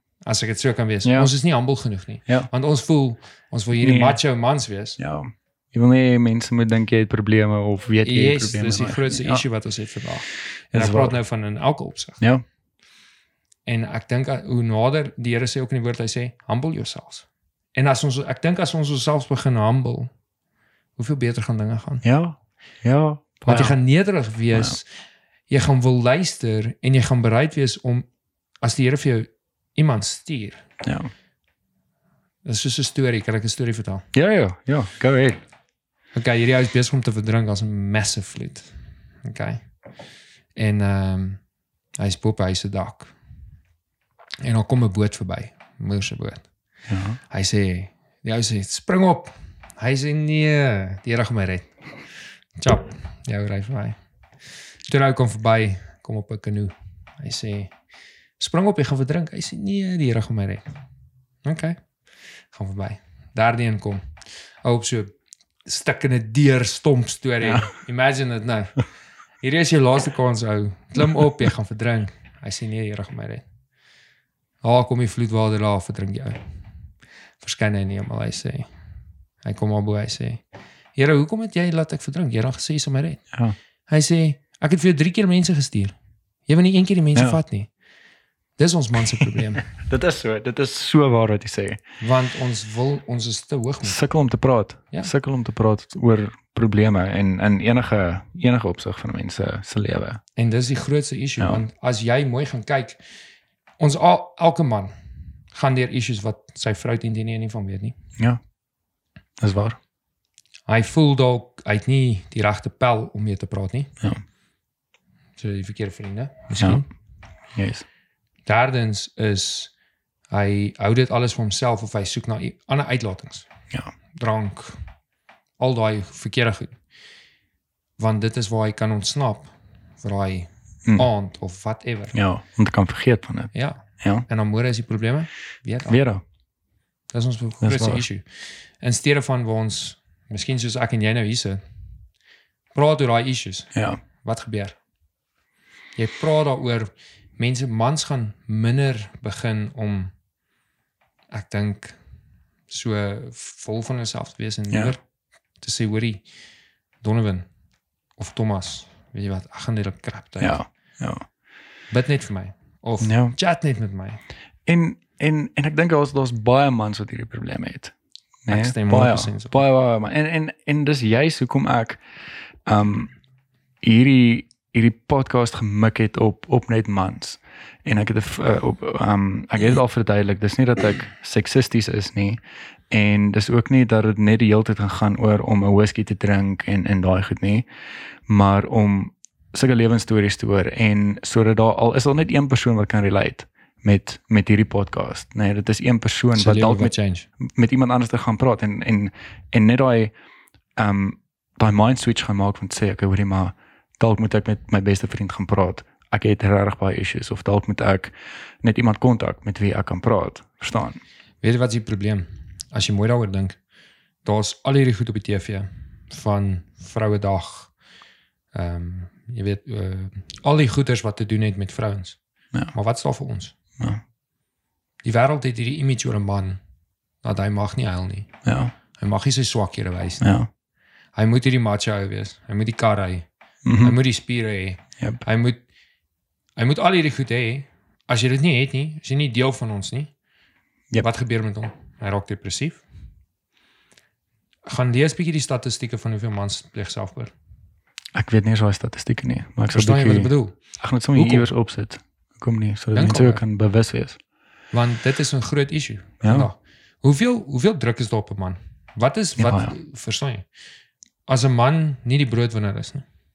As ek dit so kan wees. Ja. Ja. Ons is nie humble genoeg nie. Ja. Want ons voel ons wil hierdie Nee. nee. macho mans wees. Ja. Jy wil nie mense moet dink jy het probleme of weet jy het Yes, probleme. dis die maar- grootste ja. issue wat ons het vandag. En Dis waar. ek praat nou van 'n elke opsig. Ja. En ek dink uh, hoe nader die Here sê ook in die woord hy sê humble yourselves. En as ons ek dink as ons onsself begin humble, hoeveel beter gaan dinge gaan. Ja. Ja. Want jy baie. gaan nederig wees. Jy gaan wil luister en jy gaan bereid wees om as die Here vir jou iemand stuur. ja. Dit is soos 'n storie, kan ek 'n storie vertel? Ja ja, ja, go ahead. Okay, hierdie ou is besig om te verdrink as 'n massive vloed. Okay. En ehm hy's bo op hy se dak. En dan kom 'n boot verby, moer se boot. Ja. Hy sê, die ou sê, "Spring op." Hy sê, "Nee, die Here gaan my red." Chop, die ou ry verby. Toe nou kom verby, kom op 'n kanoe. Hy sê, "Spring op, jy gaan verdrink." Hy sê, "Nee, die Here gaan my red." OK. Gaan verby. Derde een kom. Ou op so 'n stuk in 'n deur stomp storie. Ja. Imagine dit nou. Hierdie is jou laaste kans ou. Klim op, jy gaan verdrink. Hy sê nee, die Here gaan my red. Daar kom die vloedwater daar verdrink jou verskyn hy nie maar hy sê hy kom op hy sê Here hoekom het jy laat ek verdrink Here het gesê jy sal my red Ja. hy sê ek het vir jou 3 keer mense gestuur jy wil nie een keer die mense Ja. ja. vat nie dis ons man se probleem Dit is so, dit is so waar wat jy sê. want ons wil ons is te hoog met Sukkel om te praat. Ja. Sukkel om te praat oor probleme en in enige enige opsig van mense se lewe. en dis die grootste issue Ja. ja. want as jy mooi gaan kyk ons al, elke man gaan deur issues wat sy vrou teen die nie van weet nie Dis waar. Hy voel dalk hy het nie die regte pel om mee te praat nie. Ja. So die verkeerde vriende, miskien. Yes. Derdens is hy hou dit alles vir homself of hy soek na i- ander uitlatings. Ja. Drank, al daai verkeerde goed. Want dit is waar hy kan ontsnap vir daai Hmm. hmm. aand of whatever. Ja, om te kan vergeet van dit. Ja. Ja. En dan môre is die probleme weer daar. Weer. Dis ons waar. grootste issue. In steede van waar ons miskien soos ek en jy nou hier sit, praat oor daai issues. Ja. Wat gebeur? Jy praat daaroor mense mans gaan minder begin om ek dink so vol van hulself te wees en Ja. ja. te sê hoorie Donovan of Thomas, weet jy wat, ek gaan net 'n krap tyd. Ja. Ja. Bid net vir my of ja. Ja. chat net met my. En en en ek dink daar's daar's baie mans wat hierdie probleme het. Ek stem baie, 100% saam. baie baie man. En en en dis juis hoekom ek um hierdie hierdie podcast gemik het op op net mans. En ek het 'n v- uh, op um ek het dit al verduidelik, dis nie dat ek seksisties is nie en dis ook nie dat dit net die hele tyd gaan gaan oor om 'n whisky te drink en en daai goed nie, maar om sulke lewensstories te hoor en sodat daar al is al net een persoon wat kan relate met met hierdie podcast. Nee, dit is een persoon Sy wat lewe dalk wil met change. met iemand anders te gaan praat en en en net daai ehm um, daai mind switch gaan maak van te sê okay, hoorie maar dalk moet ek met my beste vriend gaan praat. Ek het regtig baie issues of dalk moet ek net iemand kontak met wie ek kan praat. Verstaan? Weet jy wat is die probleem? As jy mooi daaroor dink, daar's al hierdie goed op die TV van Vrouedag. Ehm jy weet uh, al die goeders wat te doen het met vrouens. Ja. Maar wat is daar vir ons? Ja. Die wêreld het hierdie image oor 'n man dat hy mag nie huil nie. Ja. Hy mag nie sy swakhede wys nie. Ja. Hy moet hierdie macho ou wees. Hy moet die kar ry. Mm Hy -hmm. moet die spiere hê. Yep. Hy moet hy moet al hierdie goed hê. As jy dit nie het nie, as jy nie deel van ons nie. Yep. Wat gebeur met hom? Hy raak depressief. Gaan lees bietjie die statistieke van hoeveel mans pleeg selfmoord. Ek weet nie so statistieke nie, maar ek sal Verstaan jy wat ek bietjie bedoel? ek gaan dit sommer hier Hoekom? iewers opsit. Kom nie, sodat Dink mense ook daaroor. kan bewus wees. Want dit is 'n groot issue. Ja. vandag. Hoeveel hoeveel druk is daar op 'n man? Wat is Ja, wat ja. verstaan jy? As 'n man nie die broodwinner is nie.